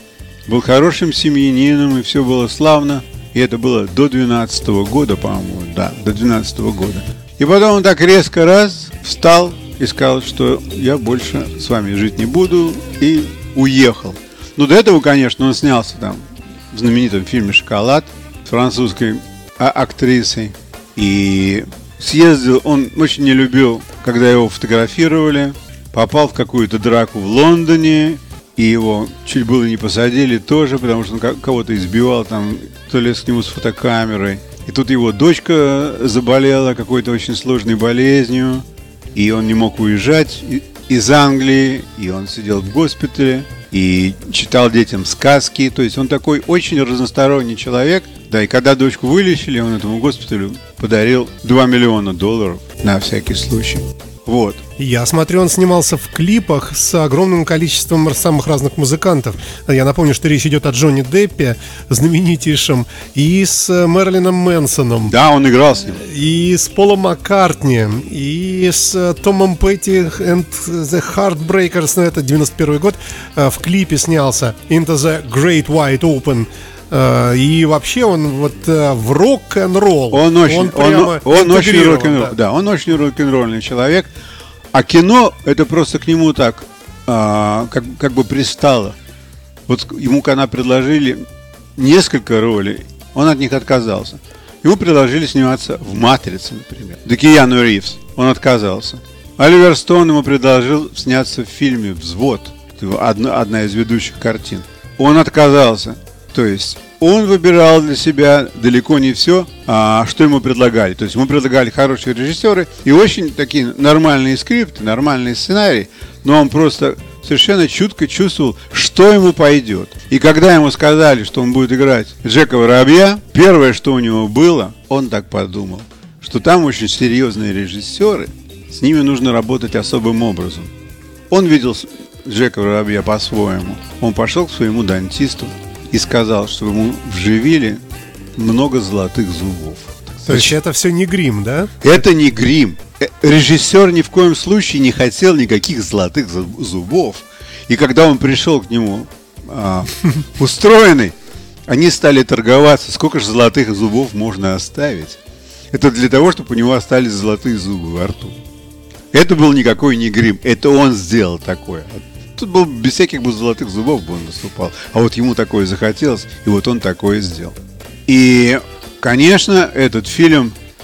был хорошим семьянином, и все было славно. И это было до 12 -го года, по-моему, да, до 12 -го года. И потом он так резко раз встал и сказал, что я больше с вами жить не буду, и уехал. Ну, до этого, конечно, он снялся там в знаменитом фильме «Шоколад» французской а, актрисой. И съездил, он очень не любил, когда его фотографировали, попал в какую-то драку в Лондоне, и его чуть было не посадили тоже, потому что он кого-то избивал там, то ли с нему с фотокамерой. И тут его дочка заболела какой-то очень сложной болезнью, и он не мог уезжать из Англии, и он сидел в госпитале и читал детям сказки. То есть он такой очень разносторонний человек. Да, и когда дочку вылечили, он этому госпиталю подарил 2 миллиона долларов на всякий случай. Вот. Я смотрю, он снимался в клипах с огромным количеством самых разных музыкантов. Я напомню, что речь идет о Джонни Деппе, знаменитейшем, и с Мерлином Мэнсоном. Да, он играл с ним. И с Полом Маккартни, и с Томом Петти and the Heartbreakers, ну это 91 год, э, в клипе снялся Into the Great Wide Open. Э, и вообще он вот э, в рок-н-ролл. Он очень, он, он, он очень рок-н-ролл, да. да, он очень рок-н-ролльный человек. А кино это просто к нему так, а, как, как бы пристало. Вот ему, когда предложили несколько ролей, он от них отказался. Ему предложили сниматься в «Матрице», например. Декияну Ривз. Он отказался. Оливер Стоун ему предложил сняться в фильме «Взвод». Одна, одна из ведущих картин. Он отказался. То есть он выбирал для себя далеко не все, а что ему предлагали. То есть ему предлагали хорошие режиссеры и очень такие нормальные скрипты, нормальные сценарии, но он просто совершенно чутко чувствовал, что ему пойдет. И когда ему сказали, что он будет играть Джека Воробья, первое, что у него было, он так подумал, что там очень серьезные режиссеры, с ними нужно работать особым образом. Он видел Джека Воробья по-своему. Он пошел к своему дантисту, и сказал, что ему вживили много золотых зубов. То есть это все не грим, да? Это не грим. Э, режиссер ни в коем случае не хотел никаких золотых зубов. И когда он пришел к нему а, устроенный, они стали торговаться, сколько же золотых зубов можно оставить. Это для того, чтобы у него остались золотые зубы во рту. Это был никакой не грим, это он сделал такое. Тут был без всяких бы золотых зубов бы он наступал. А вот ему такое захотелось, и вот он такое сделал. И, конечно, этот фильм